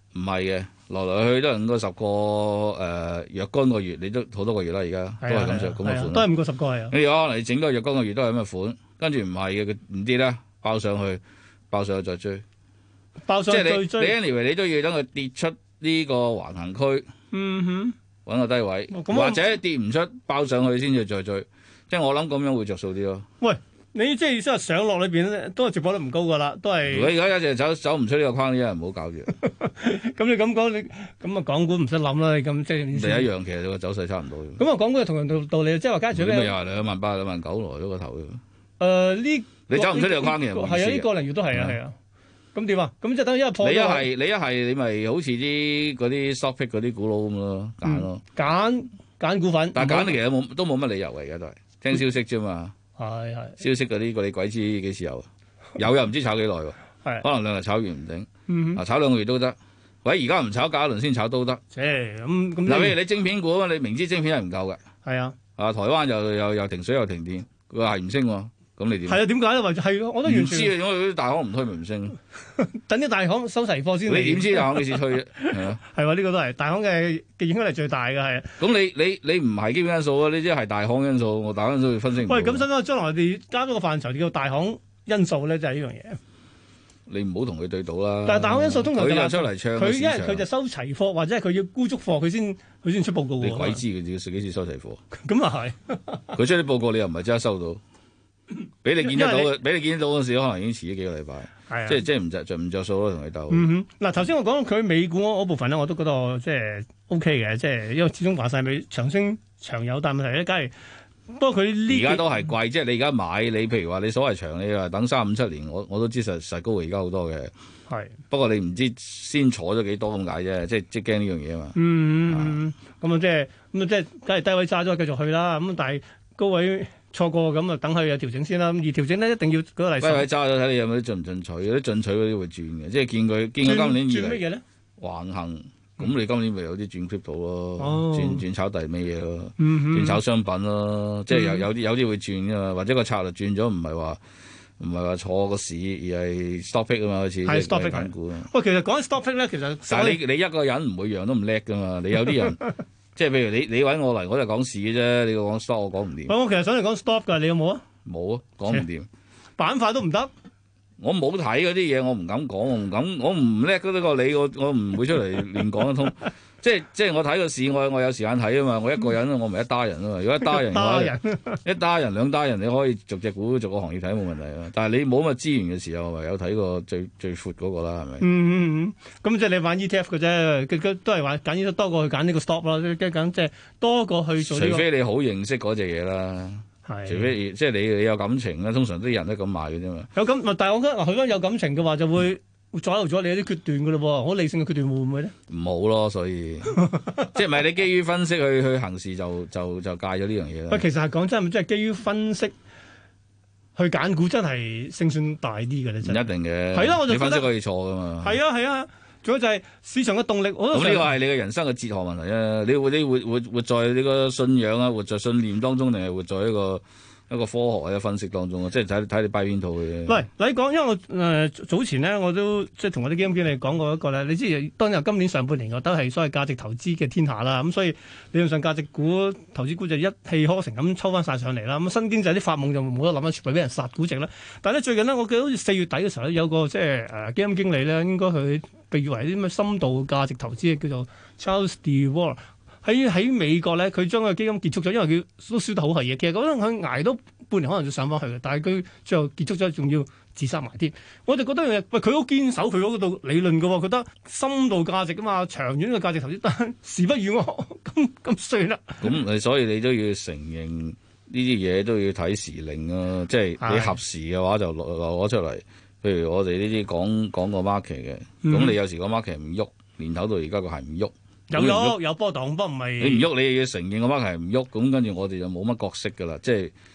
唔係嘅，來來去去都係五個十個誒、呃若干個月，你都好多個月啦，而家都係啊係咁係啊上咁嘅款啦都。係五個十個係啊，你有可能你整個若干個月都係咁嘅款，跟住唔係嘅，佢唔跌啦，爆上去，爆上去再追。爆即上係去你再追，你 anyway 你都要等佢跌出呢個橫行區，嗯哼，揾個低位，哦咁我或者跌唔出爆上去先至再追。即係我諗咁樣會着數啲咯。你即係意思係上落裏邊咧，都係直播得唔高噶啦，都係嗯如。果而家一直走走唔出呢個框，啲人唔好搞住。咁你咁講，你咁啊，港股唔使諗啦，你咁即係第點一先樣其實個走勢差唔多嘅。咁啊啊，港股又同樣道道理，即係話加你住咪又咧，係兩萬八、兩萬九來咗個頭嘅。誒呃呢你走唔出呢個框嘅人冇係啊，意呢思嘅嗯個零月都係啊，係啊。咁點啊？咁即係等於一破你咗一係你一係你咪好似啲嗰啲 stock pick 嗰啲股佬咁咯，揀咯。嗯揀揀股份，但係揀係其實冇都冇乜理由嘅，而家都係聽消息啫嘛。係消息嗰啲個你鬼知幾時有啊，有又唔知炒幾耐喎，係，可能兩日炒完唔定，嗯哼，啊炒兩個月都得。喂，而家唔炒假一輪先炒都得。即係咁咁嗱，譬呢。如你晶片股啊，你明知晶片係唔夠嘅，係啊，啊台灣又又又停水又停電，佢話係唔升喎，咁你點？係啊，點解咧？或者係我都唔完知全啊，因為啲大行唔推咪唔升咯。等啲大行收齊貨你先嚟。點知啊大行幾時推啫？係啊，係喎，呢個都係大行嘅嘅影響力最大嘅係啊。咁你你你唔係基本因素啊，呢啲係大行因素，我大行因素要分析唔到。喂，咁使唔使將來我哋加咗個範疇叫大行因素咧？就係呢樣嘢。你唔好同佢對賭啦。但係大行因素通常佢就又話出嚟唱佢個市因為佢場就收齊貨，或者係佢要沽足貨，佢先佢先出報告你嘅鬼喎。知佢要食幾時收齊貨？咁啊係，佢出啲報告，你又唔係即刻收到，俾你見得到因為嘅，俾你見得到嗰時，可能已經遲咗幾個禮拜，係啊即係即係唔着着唔着數咯，同佢鬥。嗯哼，嗱頭先我講佢美股嗰部分咧，我都覺得我即係 O K 嘅，即係因為始終話晒美長升長有，但問題咧，假如不過佢呢而家都係貴，即係你而家買你譬如話你所謂長，你話等三五七年，我我都知實實高而家好多嘅。係不過你唔知先坐咗幾多咁解啫，即係即係驚呢樣嘢啊嘛。嗯嗯嗯咁啊，即係咁啊，即係梗係低位揸咗，繼續去啦。咁但係高位錯過咁啊，等佢有調整先啦。咁而調整咧，一定要舉個例低位揸咗睇你有冇啲進唔進取，有啲進取嗰啲會轉嘅，即係見佢見佢今年以轉乜嚟嘢咧？橫行，咁你今年咪有啲轉 crypto 咯，哦轉轉炒第二咩嘢咯，嗯轉嗯炒商品咯，即係有嗯有啲有啲會轉噶嘛，或者個策略轉咗，唔係話唔係話坐個市，而係 stop pick 啊嘛，好似係即 stock pick，揀股啊嘛。喂，其實講緊 stop pick 咧，其實但係你你一個人唔會樣都唔叻噶 嘛，你有啲人即係譬如你你揾我嚟，我就講市嘅啫，你講 stop 我講唔掂，喂我其實想嚟講 stop 㗎，你有冇啊？冇啊，講唔掂。板塊都唔得，我冇睇嗰啲嘢，我唔敢講，我唔敢，我唔叻嗰啲個你，我我唔會出嚟亂講得通。 即係即係我睇個市，我我有時間睇啊嘛，我一個人我唔係一打人啊嘛。如果一打人嘅打話，人一打人兩打人，你可以逐隻股逐個行業睇冇問題啊。但係你冇乜資源嘅時候，唯有睇個最最闊嗰個啦，係咪？嗯嗯嗯，咁即係你玩 ETF 嘅啫，佢佢都係玩揀呢多過去揀呢個 stop 啦，即係揀即係多過去做呢、除個非你好認識嗰隻嘢啦，係除非即係你你有感情啦，通常啲人都咁買嘅啫嘛。有感，但係我覺得嗱，佢都有感情嘅話，就會左右咗你啲決斷嘅咯喎，好理性嘅決斷會唔會咧？唔好咯，所以即係唔係你基於分析去去行事就就就戒咗呢樣嘢喂，啦。其實係講真，即係基於分析去揀股，真係勝算大啲嘅咧，唔真一係。定嘅，係啦我就你分覺析得可以錯噶嘛。係啊係啊，仲有就係市場嘅動力，我都咁呢個成係你嘅人生嘅哲學問題啫。你會你活活活在你個信仰啊，活在信念當中，定係活在一個一個科學嘅分析當中啊？即係睇睇你拜邊套嘅啫。喂，你講，因為我誒、呃早前咧，我都即係同我啲基金經理講過一個咧，你知當然今年上半年我都係所謂價值投資嘅天下啦，咁所以理論上價值股、投資股就一氣呵成咁抽翻晒上嚟啦。咁新經濟啲發夢就冇得諗啦，全部俾人殺估值啦。但係咧最近呢，我記得好似四月底嘅時候咧，有個即係誒基金經理咧，應該佢被譽為啲咩深度價值投資嘅叫做 Charles d e w a r 喺喺美國咧，佢將個基金結束咗，因為佢都輸得好係嘢。其實嗰陣佢捱到半年，可能就上翻去嘅，但係佢最後結束咗，仲要自殺埋添。我就覺得喂，佢好堅守佢嗰度理論嘅喎，覺得深度價值啊嘛，長遠嘅價值投資，但係時不與我， 咁咁衰啦。咁你所以你都要承認呢啲嘢都要睇時令啊。即係你係合時嘅話就攞攞出嚟。譬如我哋呢啲講講個 market 嘅，咁、嗯你有時個 market 唔喐，年頭到而家個係唔喐。有咁你唔咗有波動，不過唔你唔係喐，你要承認個 market 係唔喐，咁跟住我哋就冇乜角色噶啦，即係